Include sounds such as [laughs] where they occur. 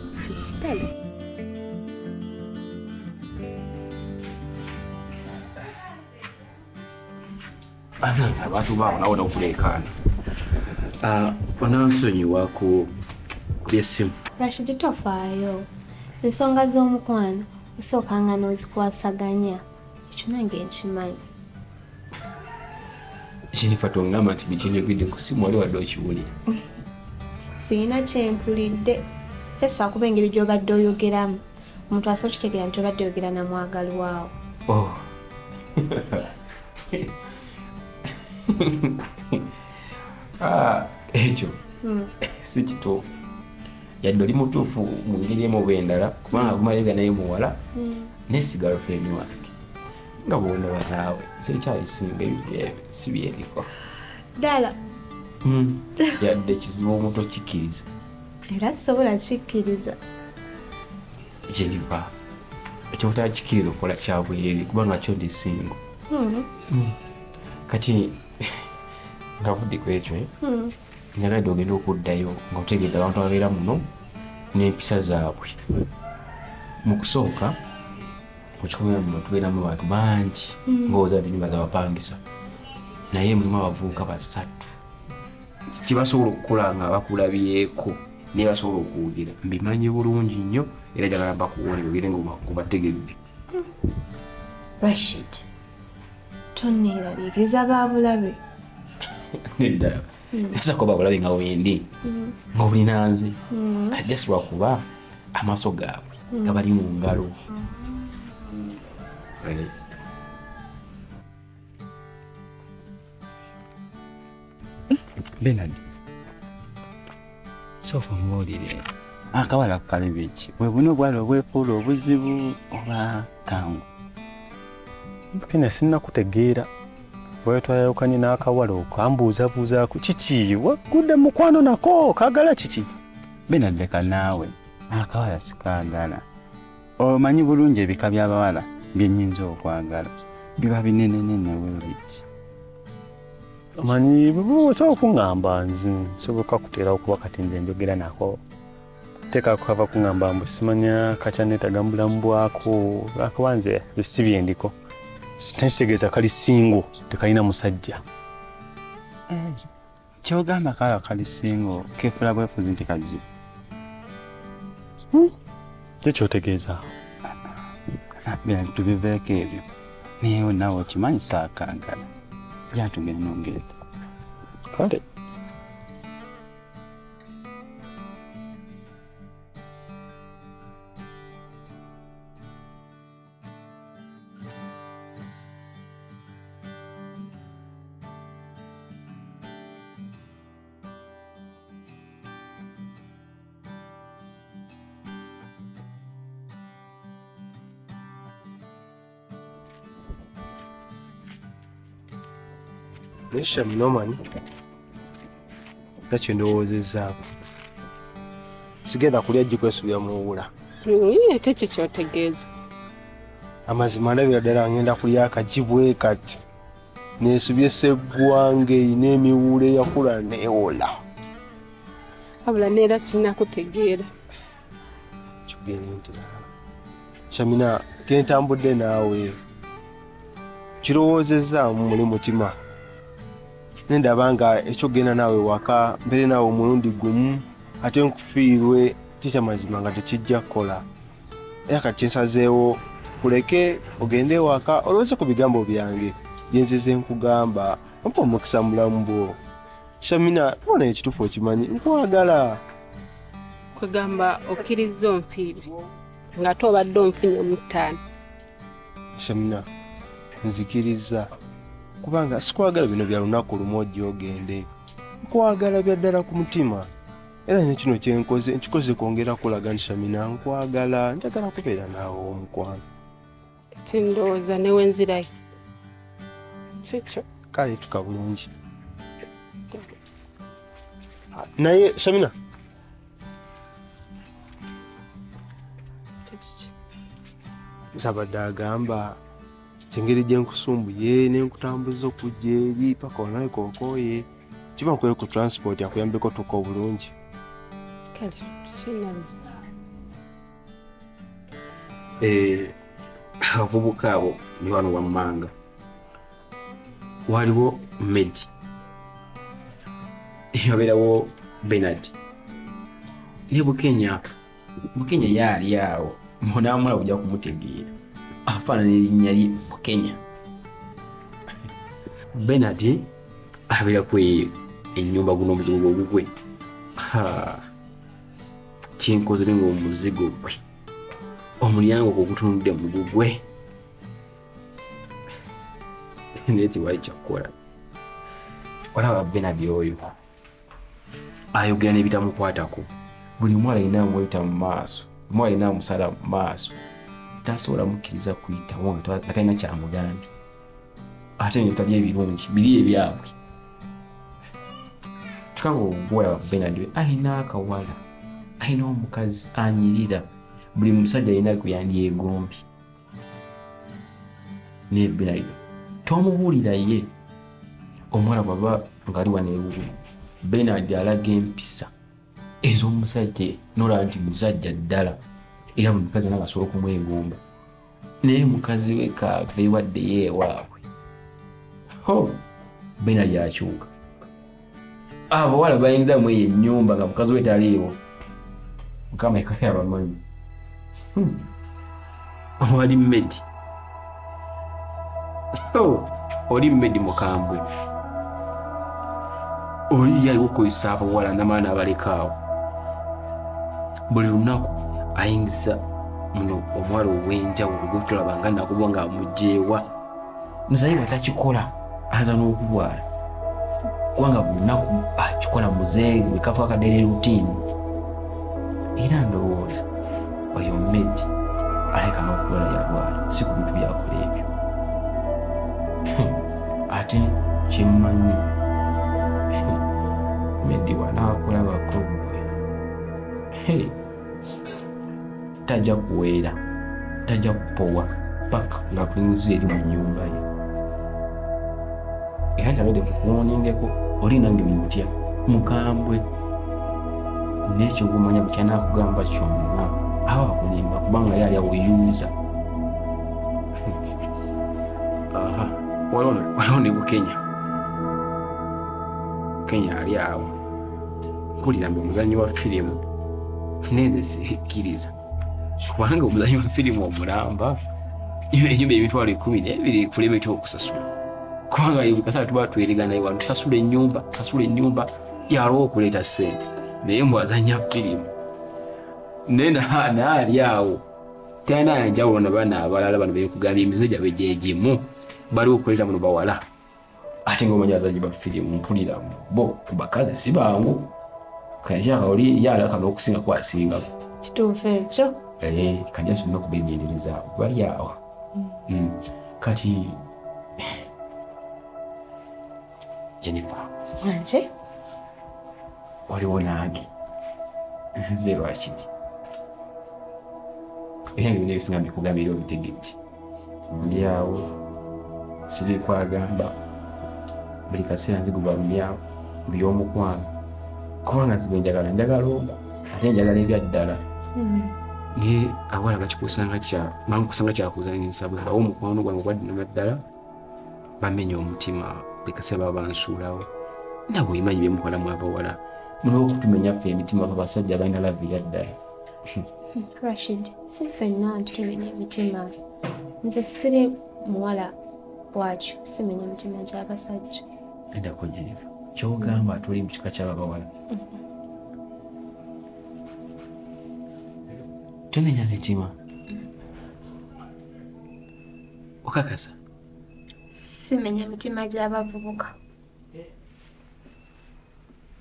Dale. abantu baabo nawo nokuleekaana. Onansonyiwaku ku byessimu. Rashidi tofaayo. Ensonga z'omukwano osookanga n'ozikwasaganya ekyo nange nkimanyi kinifa tongamba nti bikyenjogedde ku simu wali wadde okiwulira. [laughs] Sirina kyempulidde. Tesobola kuba engeri gy'obadde oyogeramu. Omuntu asobola okitegeera nti obadde oyogera na mwagalwawo Oh. [laughs] Ah, ekyo. [laughs] Si kituufu. Yadde oli mutuufu mu ngeri emu oba endala kubanga gumalega naye muwala. Nesigalo feni wange nga bwondaba naawe sekyalisinga ebyo si byeriko ddala yadde kizibu omuntu okikkiriza era sisobola kikkiriza kyeriva ekyobutakikiriza okukola kyabwerere kubanga kyo ndi singo kati ngavudde ku ekyo nyagadde ogenda okuddayo nga otegeedde abantu ababeera muno n'empisa zaabwe mu kusooka mukikomera muno tubeeramu abantu bangi ngaozaadde nyumba zabapangisa naye mulimu abavubuka basatu. Kibasobola okukola nga bakulabyeko naye basobola okuwulira. Mbimanyi bulungi nnyo era jagala bakuwone ogere ngaobategedde rashid tonneeraliikiriza babulabe [laughs] nedda esako babulabe nga wendi nga olina nze. Just lwakuba amaaso gaabwe gabali mu ngalo Eh, benard soofa mubuulire akawala kukaleba eki bwe buno obwali obwefuula obuzibu oba kangu. Kenya sinnakutegeera bwetwayawukanye n'akawala okambuuzabuuzaku kiki wagudde mukwano nako kagala kiki benard leka naawe akawala sikaagala omanyi bulungi ebika by'abawala byenyinza okwagala biba binenenene weebiti omanyi osobola okuŋŋamba nzi nsoboka kuteera okuba kati nze njogera nako. Teeka kava kuŋŋamba mbu simanya katya neetaga mu bulamu bwako lwakuba nze si byendiko tekitegeeza kali singo tekalina musajja. Kyogamba kala kali singo kefula bwefuzi nti kazibu kyo kyotegeeza bera tubiveeko ebyo nayewo nawe okimanyi saakaagala jatugenda nogenda kale nesha mnomani nakyo ndowoozezaako sigenda kulya jji kwesulya muwula ate kikyotegeeza amazima ndabira ddala ngenda kulya akagibwe kati. Neesubye seggwange eyina emiwuula eyakula neewola wabula neera sinnakutegeera. Kigere nti shamina kentambudde naawe. Kirowoozezaamu muli mutima nendaba nga ekyogenda naawe waka mbere naawe omulundi gumu ate nkufiirwe tikyamazima nga tekijja kukola. Era kati kyensazeewo kuleke ogende waka oloweze ku bigambo byange byenzize nkugamba mpa omukisa mu bulamu bwo shamina bona ekituufu okimanyi? Nkwagala. Kwegamba okkiriza onfiire ng'ate obadde onfunye mu ttaano shamina nzikiriza kubanga sikwagala bino bya lunaku lumu ojja ogende. Nkwagala bya ddala ku mutima. Era ne kino kyenkoze nkikoze kwongera kulaga nti shamina nkwagala njagala kubeera naawe omukwano. Ate ndowooza ne wenzirayo. Sikyo kale tuka bulungi. Naye shamina. Tekiki nsabadde agamba kyengeri gye nkusumbuye nenkutambuza okujja eri paka onawe kookooye kiba nkwere ku transport akuyambeko tuka obulungi kale kinabiza Eh, abavubuka abo ni wano wammanga waliwo medi. Yabeerawo benard. Ne bukenya bukenya yaali awo munaamula bujja kumutegeera. Afaanana erinnya lye bukenya benard abeeraku eyo ennyumba guno omuzigo gwe ogugwe Ha. kyenkozere ngaomuzigo gwe. Omulyango gwe ogutunudde mu gugwe. Naye tiwali kyakukola olaba benadi oyo ayogera n'ebitamukwatako. Buli mwala alina amweta mu maaso buli mwala alina amusala mu maaso tasobola mukkiriza kuyitawo nga ta- nga talina kyamugambye ate tali ebirungi biri ebyabwe. Kikanga obuwala benadi we alina akawala alina omukazi anyirira. Buli musajja alina gwe yandyegombye naye benadi tomubuulira ye. Omuwala bwaba ngaali wano ewuulu benard alaga empisa. Ez'omusajja nolaba nti musajja ddala era buli mukazi naga asobola okumwegomba. Naye mukazi we kaava ewaddeyo ewaabwe ho benard akyuka abawala bayinza mweyo ennyumba nga mukazi we taliiwo. Mukama ekali abamanyi Hmm. wali medi oli medi mukambwe. Oli yaliwo okukozesa abawala namala nabalekaawo buli lunaku ayingiza muno omuwala ow'enjawulo gwetulaba nga nakuba nga amugyewa muzayi wetakikola aza n'okubwala. Kubanga buli lunaku akikola muzeeyi bekafa akadere rutiini. Era ndowooza oyo medi aleka n'okulwala yalwala si ku bintu byakola ebyo. [laughs] Ate kyemmanyi [laughs] medi wanaakulabako gwe [laughs] tajja kuweera tajja kupowa paka nga kuyinza eri mu nyumba ye. Era nkyalode kukuwoningeko oli nange mutya mukambwe. Nekyogumanya bukyanakugamba kyonna awa akulimba kubanga yali aweyuuza [laughs] waliwo ne bukenya. Kenya ali awo. Mpulira mbe muzanyi wa firimu. Neze sikkiriza kubanga omuzanyi wa firimu omulamba enyumba emitwalo ekumi nebiri kulema etya okusasula kubanga buli kasaa tuba twereganaye wano tusasula enyumba tusasula enyumba yalwa okuleeta sente naye mbwazanya firimu. Naye na- naali awo. Talina njawulo nabaana abalala bano bekugambye emize gyabwe gyegimu baliwo okuleeta muno bawala. Ate ngaomanya abazanyi ba firimu mpulira bo ku bakazi si bangu. Kakyaka oli yalaka n'okusinga kwasinga kituufu ekyo kajja sirina okuba emyendereza bali awo Mm. kati jennifer. Wanje waliwo nange nze lwakiri era nga bina ebisinga mbikugamba era obitegedde ndi awo siri kwagamba buli kaseera nzigubalumyawo by'omukwano kubanga nzibe njagala. Njagala ogwo ate njagala ebya ddala naye awala bakikusanga bankusanga kyakuzanyisa bwe bawo omukwano gwange gwaddinama ddala bamenya omutima buli kaseera baba bansuulawo nabwe oyimanyi byemukolamu abawala. Muliwo okutumenya ffe emitima fe basajja balina lavi ya ddala. [laughs] Rashid si ffenna nti tumenya emitima. Nze siri muwala wakyo simenya emitima gy'abasajja endako jennifer kyogamba tuli mu kika ky'ababawala tumenya mitima okakasa. Simenya mitima gy'abavubuka.